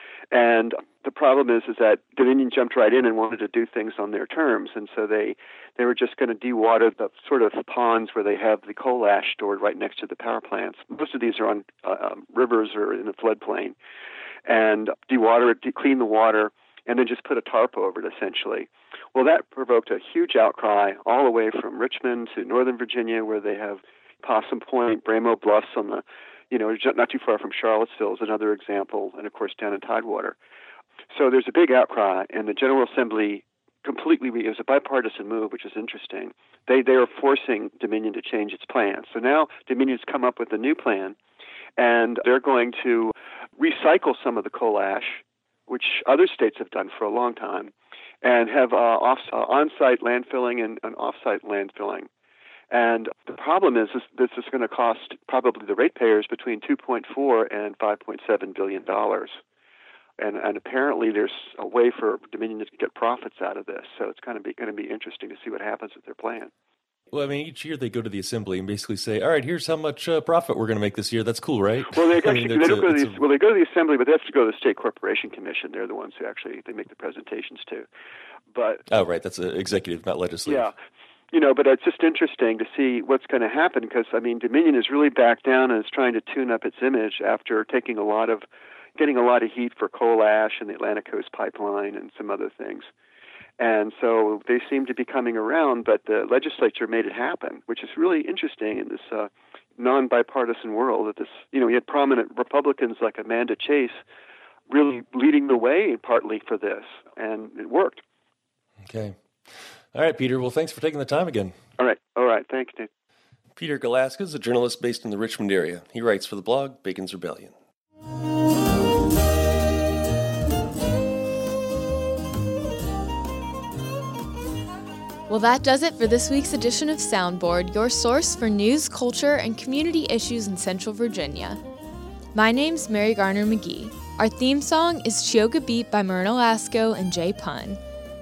And the problem is, is that Dominion jumped right in and wanted to do things on their terms, and so they they were just going to dewater the sort of ponds where they have the coal ash stored right next to the power plants. Most of these are on uh, um, rivers or in a floodplain, and dewater it, de- clean the water, and then just put a tarp over it essentially. Well, that provoked a huge outcry all the way from Richmond to Northern Virginia, where they have Possum Point, Bremo Bluffs on the, you know, not too far from Charlottesville is another example, and of course down in Tidewater. So there's a big outcry, and the General Assembly completely it was a bipartisan move, which is interesting. They they are forcing Dominion to change its plan. So now Dominion's come up with a new plan, and they're going to recycle some of the coal ash, which other states have done for a long time, and have uh, off, uh, on-site landfilling and, and off-site landfilling. And the problem is, is this is going to cost probably the ratepayers between 2.4 and 5.7 billion dollars. and and apparently there's a way for Dominion to get profits out of this. So it's kind of going to be interesting to see what happens with their plan. Well, I mean, each year they go to the assembly and basically say, "All right, here's how much uh, profit we're going to make this year." That's cool, right? Well, they, I actually, mean, they don't a- go to the a- well, they go to the assembly, but they have to go to the state corporation commission. They're the ones who actually they make the presentations to. But Oh, right. That's executive, not legislative. yeah, you know, but it's just interesting to see what's going to happen because I mean, Dominion is really back down and is trying to tune up its image after taking a lot of, getting a lot of heat for coal ash and the Atlantic Coast Pipeline and some other things. And so they seem to be coming around, but the legislature made it happen, which is really interesting in this uh, non bipartisan world. That this, you know, you had prominent Republicans like Amanda Chase really leading the way partly for this, and it worked. Okay. All right, Peter. Well, thanks for taking the time again. All right, all right, thanks, Dave. Peter Galuszka is a journalist based in the Richmond area. He writes for the blog Bacon's Rebellion. Well, that does it for this week's edition of Soundboard, your source for news, culture, and community issues in Central Virginia. My name's Mary Garner McGee. Our theme song is Chioga Beat by Myrna Lasco and Jay Pun.